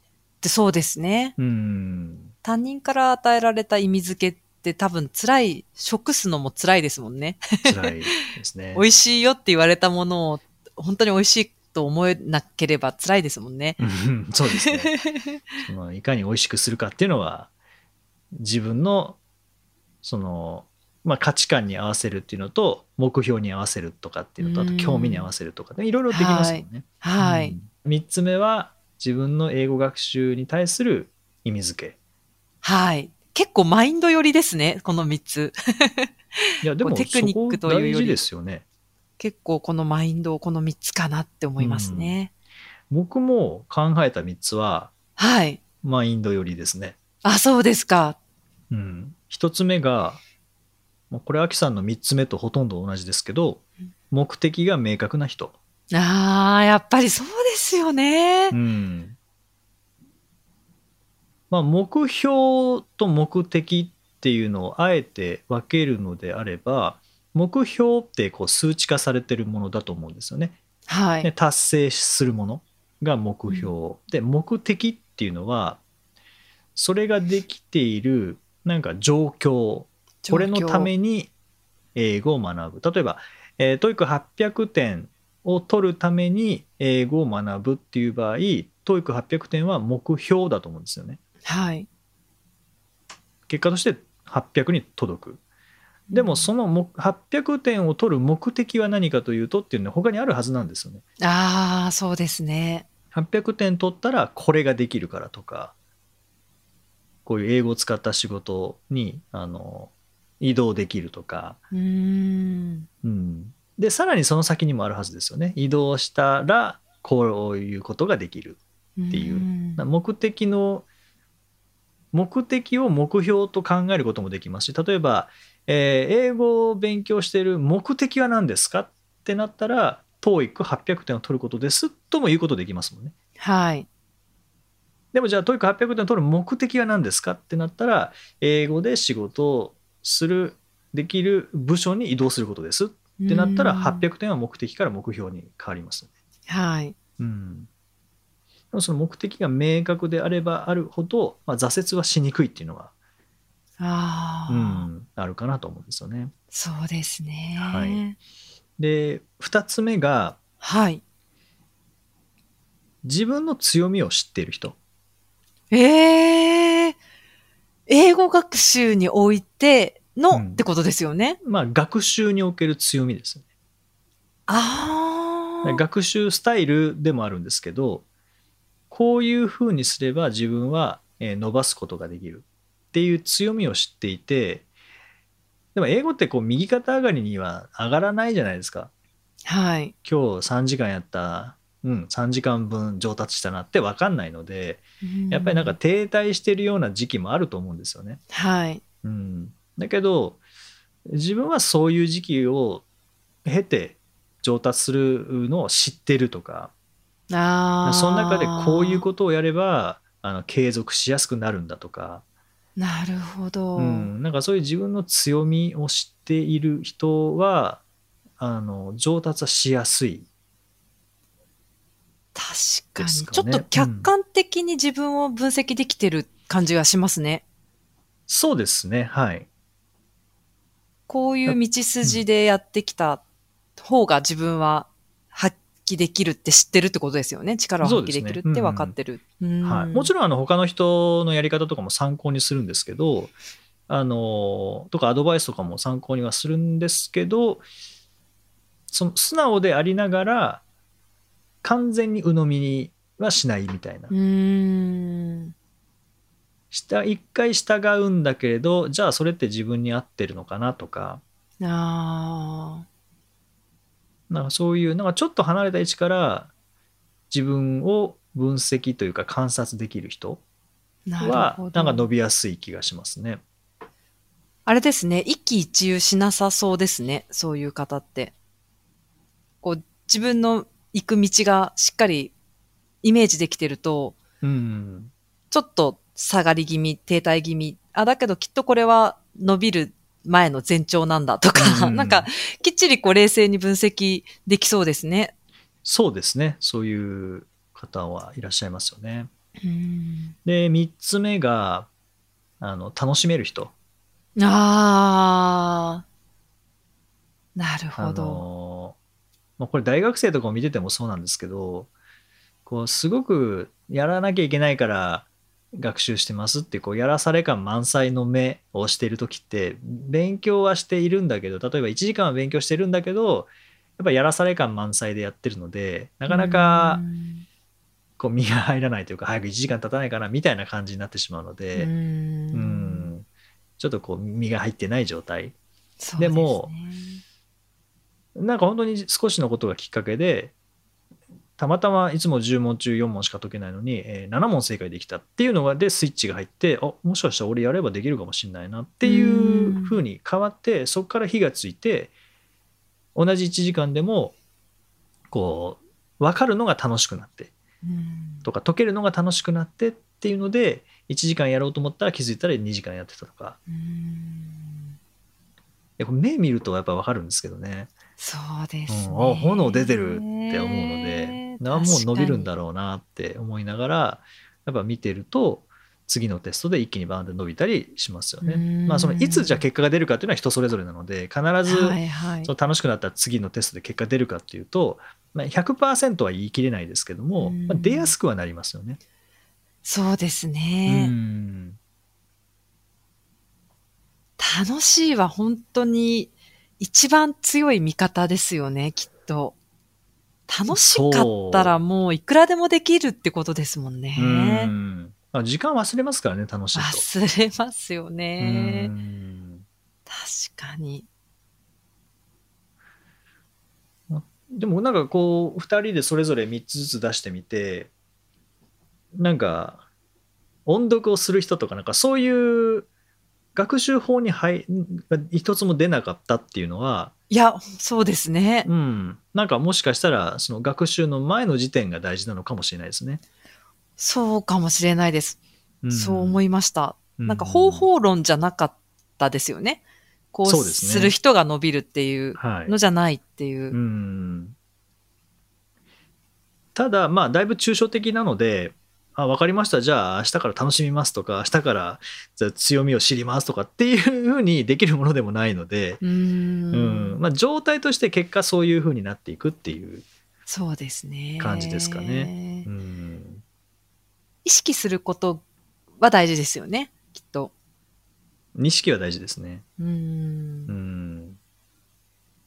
ってそうですね。うん他人から与えられた意味付けって多分辛い、食すのも辛いですも んね。辛いですね 。美味しいよって言われたものを、本当に美味しいと思えなければ辛いですも んね。うんそうですね。そのいかに美味しくするかっていうのは自分のその、まあ、価値観に合わせるっていうのと目標に合わせるとかっていうのとあうとん興味に合わせるとかねいろいろできますもんね。 はうい。ん三つ目は自分の英語学習に対する意味付け。はい。結構マインド寄りですね。この三つ。いやでもこうテクニックというよそりこ大事ですよね。結構このマインド、この三つかなって思いますね。僕も考えた三つははい。マインド寄りですね。あ、そうですか。うん、1つ目が、まあこれ、アキさんの3つ目とほとんど同じですけど、目的が明確な人。ああ、やっぱりそうですよねう。んまあ、目標と目的っていうのをあえて分けるのであれば、目標ってこう数値化されてるものだと思うんですよね。はでい。達成するものが目標、で目的っていうのはそれができているなんか状況状況これのために英語を学ぶ例えば、えー、トイック800点を取るために英語を学ぶっていう場合トイック800点は目標だと思うんですよねはい。結果として800に届くでもその目800点を取る目的は何かというとっていうのは他にあるはずなんですよねああ、そうですね。 800点取ったらこれができるからとかこういう英語を使った仕事にあの移動できるとか、うーん。うん、でさらにその先にもあるはずですよね移動したらこういうことができるっていう目的の目的を目標と考えることもできますし例えば、えー英語を勉強している目的は何ですかってなったら TOEIC800 点を取ることですとも言うことできますもんね。はい。でもじゃあトイック800点取る目的は何ですかってなったら英語で仕事をするできる部署に移動することですっってなったら800点は目的から目標に変わりますね。はい。うん、でもその目的が明確であればあるほど、まあ、挫折はしにくいっていうのは、ああ、うん、あるかなと思うんですよね。そうですね。はい。で2つ目がはい。自分の強みを知っている人。ええ英語学習においての、うんってことですよね。まあ、学習における強みですよねああ。学習スタイルでもあるんですけどこういうふうにすれば自分はえー伸ばすことができるっていう強みを知っていてでも英語ってこう右肩上がりには上がらないじゃないですかはい。今日3時間やった、うん、3時間分上達したなって分かんないのでやっぱりなんか、停滞してるような時期もあると思うんですよね。はい。うん、だけど自分はそういう時期を経て上達するのを知ってるとかああ。その中でこういうことをやればあの継続しやすくなるんだとか、と。なるほど。うん、なんかそういう自分の強みを知っている人はあの上達はしやすい確かに、ですかねちょっと客観的に自分を分析できてる感じがしますね。そうですねはいこういう道筋でやってきた方が自分は発揮できるって知ってるってことですよね。力を発揮できるって分かってる。はい、もちろろんあの他の人のやり方とかも参考にするんですけどあのとかアドバイスとかも参考にはするんですけどその素直でありながら完全に鵜呑みにはしないみたいな、ん。うーん。した一回従うんだけれどじゃあそれって自分に合ってるのかなとかああ。なんかそういうなんかちょっと離れた位置から自分を分析というか観察できる人なるはほなど。んか伸びやすい気がしますね。あれですね、一喜一憂しなさそうですね、そういう方って。こう、自分の行く道がしっかりイメージできてると、うんちょっと下がり気味、停滞気味、あ、だけどきっとこれは伸びる前の前兆なんだとか、うん なんか、きっちりこう冷静に分析できそうですね。そうですね。そういう方はいらっしゃいますよね。うん。で、3つ目が、あの、楽しめる人。あー。なるあほど。の、まあ、これ大学生とかを見ててもそうなんですけど、こう、すごくやらなきゃいけないから学習してますって、こう、やらされ感満載の目をしている時って、勉強はしているんだけど、例えば1時間は勉強してるんだけど、やっぱやらされ感満載でやってるので、なかなかうんこう身が入らないというか、早く1時間経たないかなみたいな感じになってしまうので、うんうんちょっとこう身が入ってない状態そうでですねもなんか本当に少しのことがきっかけでたまたまいつも10問中4問しか解けないのに、えー7問正解できたっていうのがでスイッチが入ってあもしかしたら俺やればできるかもしれないなっていううん風に変わってそこから火がついて同じ1時間でもこう分かるのが楽しくなってうんとか解けるのが楽しくなってっていうので1時間やろうと思ったら気づいたら2時間やってたとかうんいやこれ目見るとやっぱ分かるんですけどね、そうでうすね、ん、あ炎出てるって思うので何もう伸びるんだろろうなって思いながらやっぱ見てると次のテストで一気にバーンって伸びたりしますようね。ーんまあ、そのいつじゃあ結果が出るかっていうのは人それぞれなので必ずはいはいその楽しくなったら次のテストで結果出るかっていうと、まあ、100%は言い切れないですけども、うんまあ、出やすくはなりますよね。そうですうね、ん楽しいは本当に一番強い味方ですよねきっと楽しかったらもういくらでもできるってことですもんうねんまあ時間忘れますからね楽しいと。忘れますよねうん確かにでもなんかこう2人でそれぞれ3つずつ出してみてなんか音読をする人とかなんかそういう学習法に入が一つも出なかったっていうのは、いやそうですねうん、なんかもしかしたらその学習の前の時点が大事なのかもしれないですね。そうかもしれないです、そう思い、いましたうなんか方法論じゃなかったですよね。こうそうですねする人が伸びるっていうはいのじゃないっていう。うんただまあだいぶ抽象的なのであ分かりましたじゃあ明日から楽しみますとか明日からじゃあ強みを知りますとかっていうふうにできるものでもないので、うーんうんまあ、状態として結果そういうふうになっていくっていう、そうですね。感じですかねうん意識することは大事ですよね、きっと。認識は大事ですね。うー。うんん